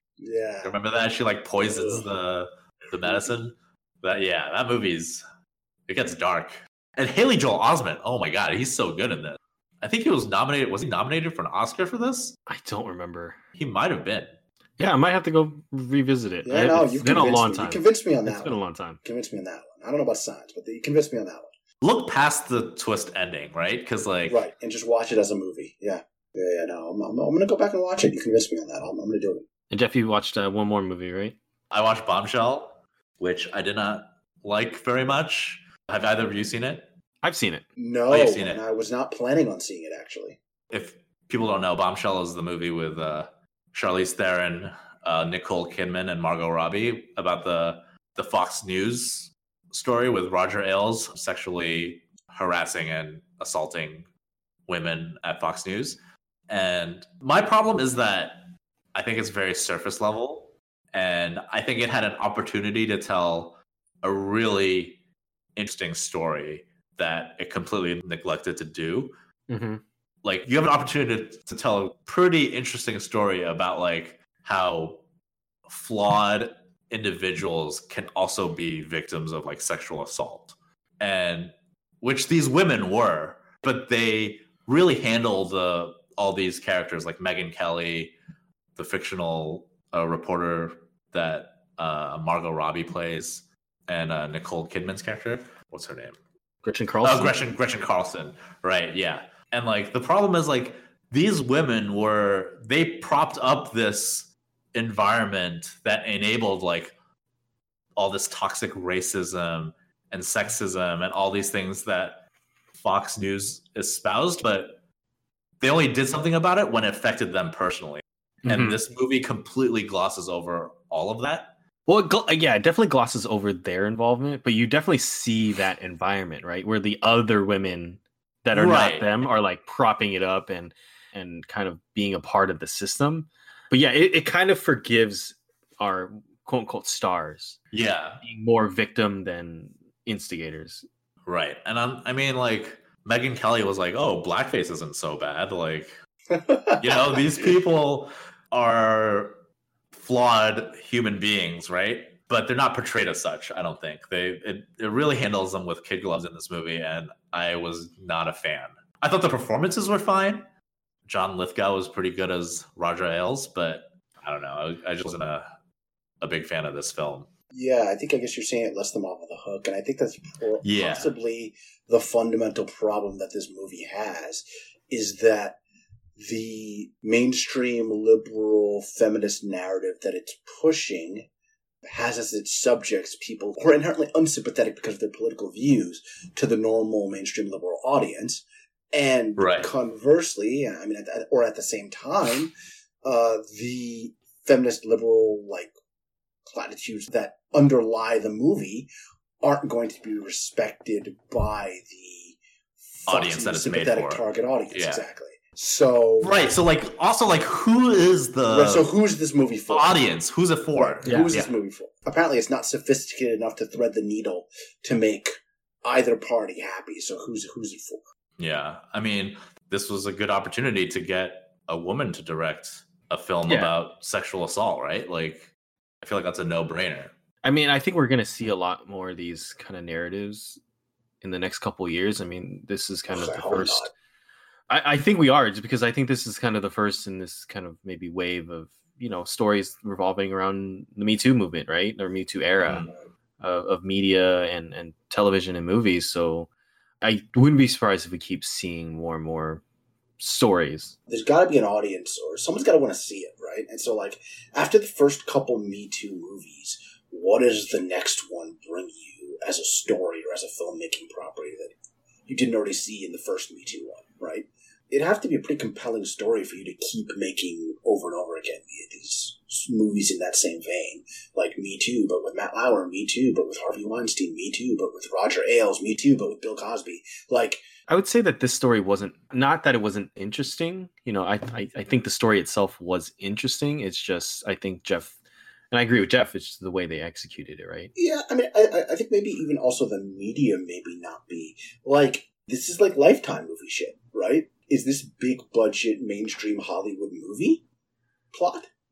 Yeah. Remember that? She like poisons the the medicine. That yeah, that movie's it gets dark. And Haley Joel Osment, oh my god, he's so good in this. I think he was nominated. Was he nominated for an Oscar for this? I don't remember. He might have been. Yeah, I might have to go revisit it. Yeah, no, it's you've been a long me. time. You convinced me on that It's been a long time. Convinced me on that one. I don't know about science, but you convinced me on that one. Look past the twist ending, right? Because like Right, and just watch it as a movie. Yeah, yeah, yeah. No, I'm, I'm, I'm gonna go back and watch it. You convinced me on that. I'm, I'm gonna do it. And Jeff, you watched uh, one more movie, right? I watched Bombshell, which I did not like very much. Have either of you seen it? I've seen it. No, Oh, you've seen it. I was not planning on seeing it actually. If people don't know, Bombshell is the movie with uh, Charlize Theron, uh, Nicole Kidman, and Margot Robbie about the the Fox News story with Roger Ailes sexually harassing and assaulting women at Fox News. And my problem is that I think it's very surface level. and I think it had an opportunity to tell a really interesting story that it completely neglected to do. Mm-hmm. Like you have an opportunity to, to tell a pretty interesting story about like how flawed individuals can also be victims of like sexual assault and which these women were but they really handle the all these characters like Megyn Kelly the fictional uh, reporter that uh, Margot Robbie plays and uh, Nicole Kidman's character what's her name Gretchen Carlson. Oh, Gretchen Gretchen Carlson. Right, yeah. And like the problem is like these women were they propped up this environment that enabled like all this toxic racism and sexism and all these things that Fox News espoused, but they only did something about it when it affected them personally. Mhm. And this movie completely glosses over all of that. Well, it gl- yeah, it definitely glosses over their involvement, but you definitely see that environment, right? Where the other women that are Right. not them are like propping it up and and kind of being a part of the system. But yeah, it, it kind of forgives our quote unquote stars Yeah. being more victim than instigators. Right. And I'm, I mean, like, Megyn Kelly was like, oh, blackface isn't so bad. Like, you know, these people are flawed human beings, right? But they're not portrayed as such, I don't think. They it, it really handles them with kid gloves in this movie, and I was not a fan. I thought the performances were fine. John Lithgow was pretty good as Roger Ailes, but I don't know. I, I just wasn't a, a big fan of this film. Yeah, I think I guess you're saying it lets them off of the hook, and I think that's po- Yeah. possibly the fundamental problem that this movie has is that the mainstream liberal feminist narrative that it's pushing has as its subjects people who are inherently unsympathetic because of their political views to the normal mainstream liberal audience, and Right. conversely, I mean, at the, or at the same time, uh, the feminist liberal like platitudes that underlie the movie aren't going to be respected by the Audience that it's made sympathetic for. target audience. Yeah. Exactly. So, Right. So, like, also, like, who is the Right, so who's this movie for? audience? Who's it for? Right, Yeah. who's this movie for? Apparently, it's not sophisticated enough to thread the needle to make either party happy. So, who's who's it for? Yeah, I mean, this was a good opportunity to get a woman to direct a film Yeah. about sexual assault, right? Like, I feel like that's a no-brainer. I mean, I think we're going to see a lot more of these kind of narratives in the next couple years. I mean, this is kind of I the first. not. I, I think we are, just because I think this is kind of the first in this kind of maybe wave of you know stories revolving around the Me Too movement, right, or Me Too era Mm. of, of media and and television and movies. So I wouldn't be surprised if we keep seeing more and more stories. There's got to be an audience, or someone's got to want to see it, right? And so, like, after the first couple Me Too movies, what does the next one bring you as a story or as a filmmaking property that you didn't already see in the first Me Too one, right? It'd have to be a pretty compelling story for you to keep making over and over again these movies in that same vein, like Me Too, but with Matt Lauer, Me Too, but with Harvey Weinstein, Me Too, but with Roger Ailes, Me Too, but with Bill Cosby. Like, I would say that this story wasn't not that it wasn't interesting. You know, I, I I think the story itself was interesting. It's just I think Jeff, and I agree with Jeff. It's just the way they executed it, right? Yeah, I mean, I, I- I think maybe even also the media maybe not be like this is like lifetime movie shit, right? Is this big budget mainstream Hollywood movie plot?